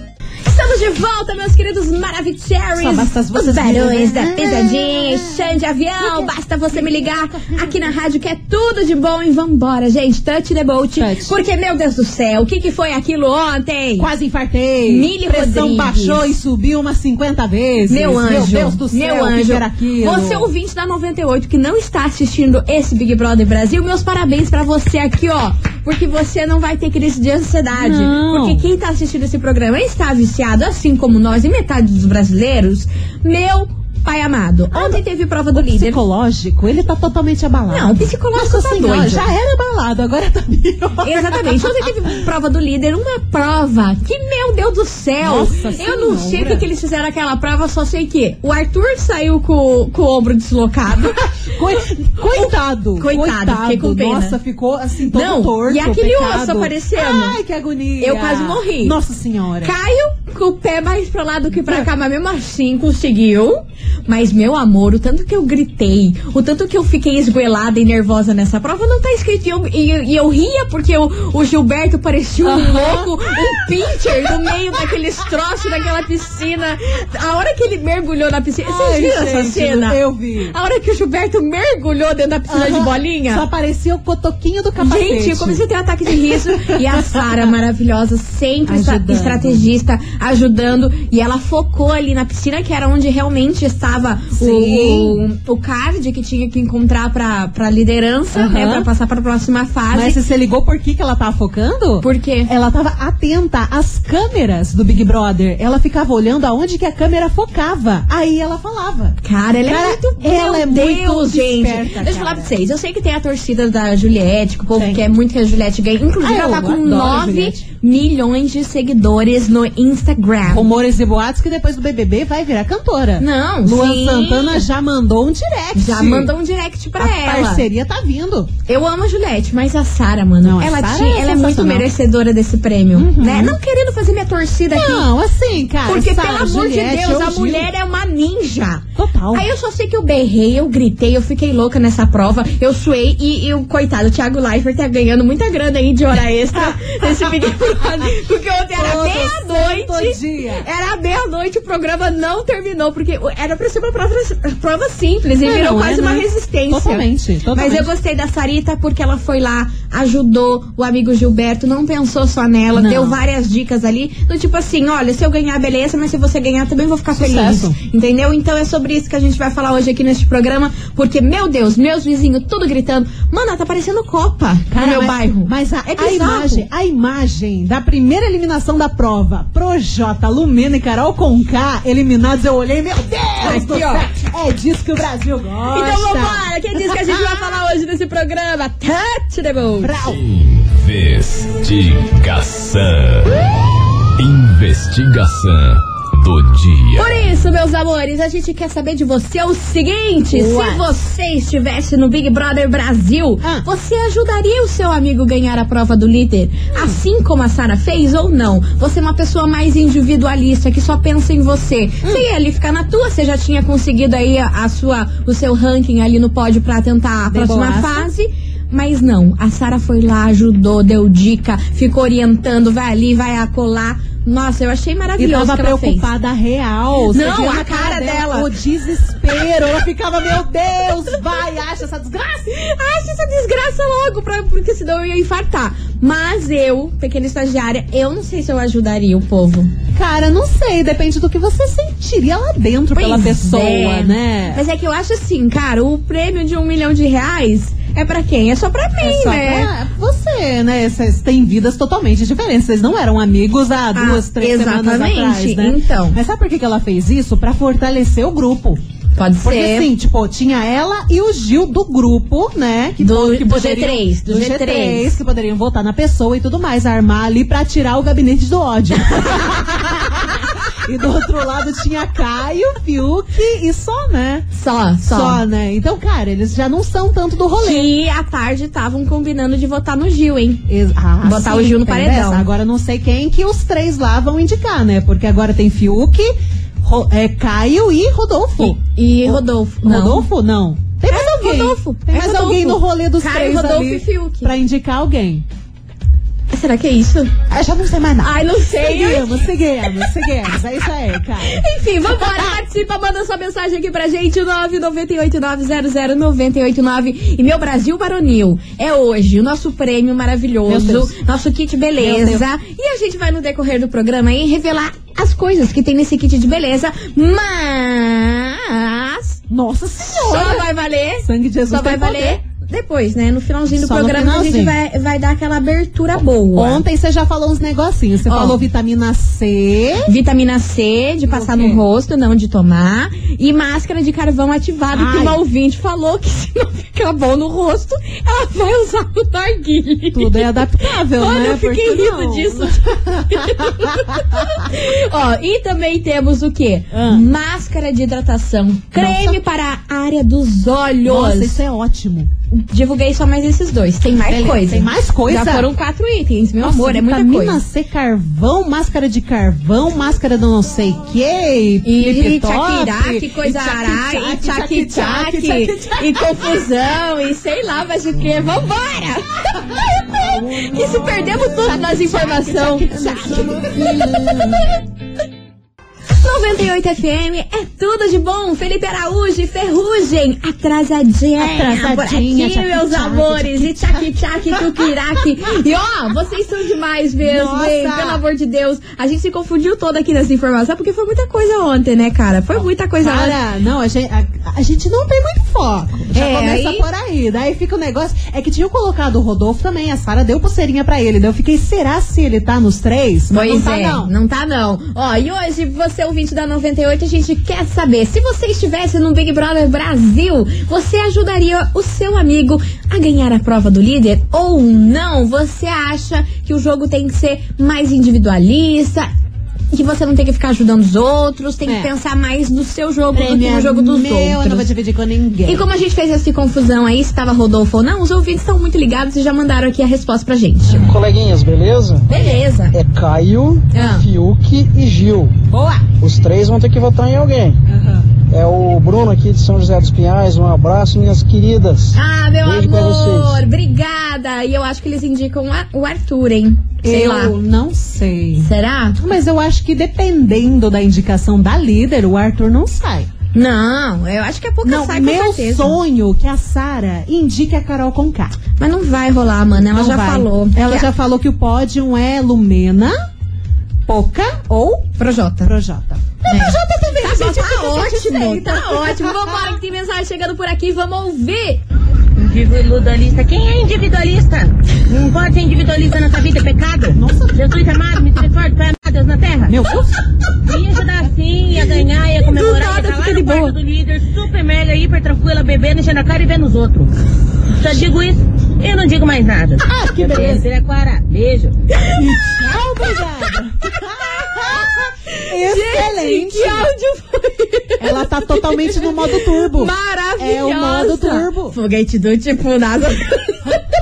Estamos de volta, meus queridos Maravicheries. Só basta vocês Os barões me da ligarem. pisadinha, Xande Avião. Basta você me ligar aqui na rádio que é tudo de bom. E vambora, gente. Touch the boat. Touch. Porque, meu Deus do céu, o que, que foi aquilo ontem? Quase infartei. Nili Pressão Rodrigues. baixou e subiu umas 50 vezes. Meu anjo, Meu Deus do céu. meu o que anjo, era aquilo? você é um ouvinte da 98 que não está assistindo esse Big Brother Brasil, meus parabéns pra você aqui, ó, porque você não vai ter crise de ansiedade, Não. porque quem tá assistindo esse programa está viciado, assim como nós e metade dos brasileiros, meu pai amado. Ontem teve prova do O líder. psicológico, ele tá totalmente abalado. Não, o psicológico Nossa tá Senhora, doido. Já era abalado, agora tá pior. Exatamente. Ontem teve prova do líder, uma prova que, meu Deus do céu! Nossa eu não sei o Senhora. que, que eles fizeram naquela prova, só sei que o Arthur saiu com, com o ombro deslocado. Coi- Coitado. Coitado, fiquei com pena. Nossa, ficou assim, todo Não, torto. e aquele pecado. osso aparecendo. Ai, que agonia. Eu quase morri. Nossa senhora. É. Caio com o pé mais pra lá do que pra cá, mas mesmo assim conseguiu. Mas, meu amor, o tanto que eu gritei, o tanto que eu fiquei esguelada e nervosa nessa prova, não tá escrito. E eu, e- e eu ria porque o, o Gilberto parecia um louco, um pincher no meio daqueles troços daquela piscina. A hora que ele mergulhou na piscina. Vocês Ai, viram essa gente, cena? Eu vi. A hora que o Gilberto mergulhou dentro da piscina de Aham. bolinha. Só apareceu o cotoquinho do capacete. Gente, eu comecei a ter um ataque de riso. e a Sara, maravilhosa, sempre estra- Ajudando. estrategista, ajudando. E ela focou ali na piscina, que era onde realmente estava o, Sim. o, o card que tinha que encontrar pra, pra liderança, Aham. né? Pra passar pra próxima fase. Mas você ligou por que que ela tava focando? Por quê? Ela tava atenta às câmeras do Big Brother. Ela ficava olhando aonde que a câmera focava. Aí ela falava. Cara, ela é Cara, muito. ela meu é Deus, muito gente. esperta, Deixa eu falar cara. pra vocês. Eu sei que tem a torcida da Juliette, que o povo Tem. quer muito que a Juliette ganhe. Inclusive, Ah, eu ela tá com adoro a 9 Juliette. milhões de seguidores no Instagram. Rumores e boatos que depois do BBB vai virar cantora. Não, Luan sim. Santana já mandou um direct. Já mandou um direct pra A ela. parceria tá vindo. Eu amo a Juliette, mas a Sara, mano, Não, a ela, Sara tinha- ela é é muito sensacional. Uhum. merecedora desse prêmio, né? Não querendo fazer minha torcida aqui. Não, assim, cara. Porque, sabe, pelo amor Juliette, de Deus, eu a digo. mulher é uma ninja. Total. Aí eu só sei que eu berrei, eu gritei, eu fiquei louca nessa prova, eu suei e, e o coitado, o Thiago Leifert tá ganhando muita grana aí de hora extra nesse Big Brother. Porque ontem era Todo santo meia-noite. dia. Era meia-noite, o programa não terminou, porque era pra ser uma prova, prova simples e É, virou não é, quase uma né? resistência. Totalmente, totalmente. Mas eu gostei da Sarita porque ela foi lá, ajudou o amigo Gilberto, não pensou só nela, Não. deu várias dicas ali, do tipo assim, olha, se eu ganhar, beleza, mas se você ganhar também vou ficar Sucesso. feliz. Entendeu? Então é sobre isso que a gente vai falar hoje aqui neste programa, porque, meu Deus, meus vizinhos tudo gritando, mano, tá parecendo Copa Cara, no meu mas, bairro. Mas a, é a bizarro. imagem, a imagem da primeira eliminação da prova, Projota, Lumena e Carol Conká eliminados, eu olhei, meu Deus Aqui, do céu, é disso que o Brasil gosta. Então vambora, quem disse que a gente vai falar hoje nesse programa? Touch the boat. Brau. Investigação. Investigação do dia. Por isso, meus amores, a gente quer saber de você o seguinte: What? se você estivesse no Big Brother Brasil, Ah. você ajudaria o seu amigo ganhar a prova do líder, Hum. assim como a Sara fez ou não? Você é uma pessoa mais individualista que só pensa em você. Hum. Você ia ali ficar na tua, você já tinha conseguido aí a, a sua, o seu ranking ali no pódio pra tentar a próxima Debolaça. fase. Mas não, a Sara foi lá, ajudou, deu dica, ficou orientando, vai ali, vai acolá. Nossa, eu achei E maravilhoso tava o que ela fez. preocupada real. Você Não, viu a na cara dela. O desespero. Ela ficava, meu Deus, vai, acha essa desgraça. Acha essa desgraça logo, pra- porque senão eu ia infartar. Mas eu, pequena estagiária, eu não sei se eu ajudaria o povo. Cara, não sei, depende do que você sentiria lá dentro pela Pois pessoa, é. né? Mas é que eu acho assim, cara, o prêmio de um milhão de reais é pra quem? É só pra mim, É só né? pra você, né? Vocês têm vidas totalmente diferentes. Vocês não eram amigos há duas, três semanas exatamente. atrás, né? Então. Mas sabe por que que ela fez isso? Pra fortalecer o grupo. Pode Porque ser. assim, tipo, tinha ela e o Gil do grupo, né? Que, Do- po- que do poderiam- G3, do G3, G3, Que poderiam votar na pessoa e tudo mais. Armar ali pra tirar o gabinete do ódio. e do outro lado tinha Caio, Fiuk e só, né? Só, só. Só, né? Então, cara, eles já não são tanto do rolê. Que à tarde estavam combinando de votar no Gil, hein? Ex- ah, Botar o Gil no tem paredão. dessa. Agora não sei quem que os três lá vão indicar, né? Porque agora tem Fiuk, Ro- é, Caio e Rodolfo. E, e Rodolfo. Não. Rodolfo? Não. Tem mais alguém. Rodolfo. Tem É mais Rodolfo. alguém no rolê dos Caio, três Rodolfo ali e Fiuk. Pra indicar alguém. Será que é isso? Ah, já não sei mais nada. Ai, não sei. Seguimos, seguimos, seguimos. É isso aí, cara. Enfim, vambora, participa, manda sua mensagem aqui pra gente, 998900989. E meu Brasil Baronil, é hoje o nosso prêmio Meu maravilhoso, Deus. nosso kit beleza. E a gente vai no decorrer do programa aí revelar as coisas que tem nesse kit de beleza, mas Nossa só senhora. vai valer, Sangue de Jesus só vai tem poder. valer depois, né? No finalzinho do Só no programa a gente finalzinho. vai, vai dar aquela abertura boa. Ontem você já falou uns negocinhos. Você Ó. falou vitamina C. Vitamina C, de passar quê? no rosto, não de tomar. E máscara de carvão ativado, que Ai. uma ouvinte falou que se não ficar bom no rosto, ela vai usar o narguile. Tudo é adaptável, Olha, né? eu fiquei Porque rindo não. disso. Ó, e também temos o quê? Ah. Máscara de hidratação. Creme para a área dos olhos. Nossa, isso é ótimo. Divulguei só mais esses dois. Tem mais Beleza, coisa. tem mais coisa? Já foram quatro itens, meu Nossa, amor. É muita vitamina coisa. C, carvão, máscara de carvão, máscara do não sei o que, E flip top, tchaquirá, que coisa e ará, tchaki-tchaki, e tchaki-tchaki, tchaki-tchaki, tchaki-tchaki. e confusão, e sei lá mais o que. Vambora! Isso, perdemos tudo nas informações. 98 FM é tudo de bom. Felipe Araújo, e Ferrugem, atrasadinha. Atrasadinha, por aqui, tchac, meus tchac, amores. E tchac tchac, kukiraki. E ó, vocês são demais mesmo, Nossa. hein? Pelo amor de Deus. A gente se confundiu toda aqui nessa informação, porque foi muita coisa ontem, né, cara? Foi muita coisa ontem. Cara, não, a gente, a- a gente não tem muito foco. Já É, começa aí- por aí. Daí fica o negócio. É que tinham colocado o Rodolfo também, a Sara deu pulseirinha pra ele. Daí eu fiquei, será se ele tá nos três? Mas Pois não tá, é, não. não tá não. Ó, e hoje, você ouvinte da 98, a gente quer saber, se você estivesse no Big Brother Brasil, você ajudaria o seu amigo a ganhar a prova do líder ou não? Você acha que o jogo tem que ser mais individualista? que você não tem que ficar ajudando os outros, tem É. que pensar mais no seu jogo do que Prêmio é no um jogo dos meu, outros. eu não vou dividir com ninguém. E como a gente fez essa confusão aí, se tava Rodolfo ou não, os ouvintes estão muito ligados e já mandaram aqui a resposta pra gente. Coleguinhas, beleza? Beleza. É Caio, Ah. Fiuk e Gil. Boa. Os três vão ter que votar em alguém. É o Bruno aqui de São José dos Pinhais. Um abraço, minhas queridas. Ah, meu Beijo pra amor, vocês. obrigada. E eu acho que eles indicam a- o Arthur, hein? Sei eu lá. não sei. Será? Mas eu acho que dependendo da indicação da líder, o Arthur não sai. Não, eu acho que a pouca não, sai com meu certeza. sonho que a Sara indique a Carol Conká. Mas não vai rolar, mano. Ela Não já vai. falou. Ela Que é já falou que o pódio é Lumena, Poca ou a- Projota. Projota. Projota também, Tá, bom, tá ótimo, tá ótimo. Vambora, que tem mensagem chegando por aqui, vamos ouvir. Individualista. Quem é individualista? Não pode ser individualista na sua vida, é pecado. Nossa. Jesus é amado, misericórdia, Pai amado, Deus na terra. Meu Deus. Ia ajudar assim, ia ganhar, ia comemorar, nada, ia estar fica lá de no boa. quarto do líder, super mega, hiper tranquila, bebendo, enchendo a cara e vendo os outros. Só digo isso e não digo mais nada. Ah, que beleza. Beijo. Obrigada. Excelente. Que áudio Ela tá totalmente no modo turbo. maravilhoso. É o modo turbo. Foguete do tipo nada.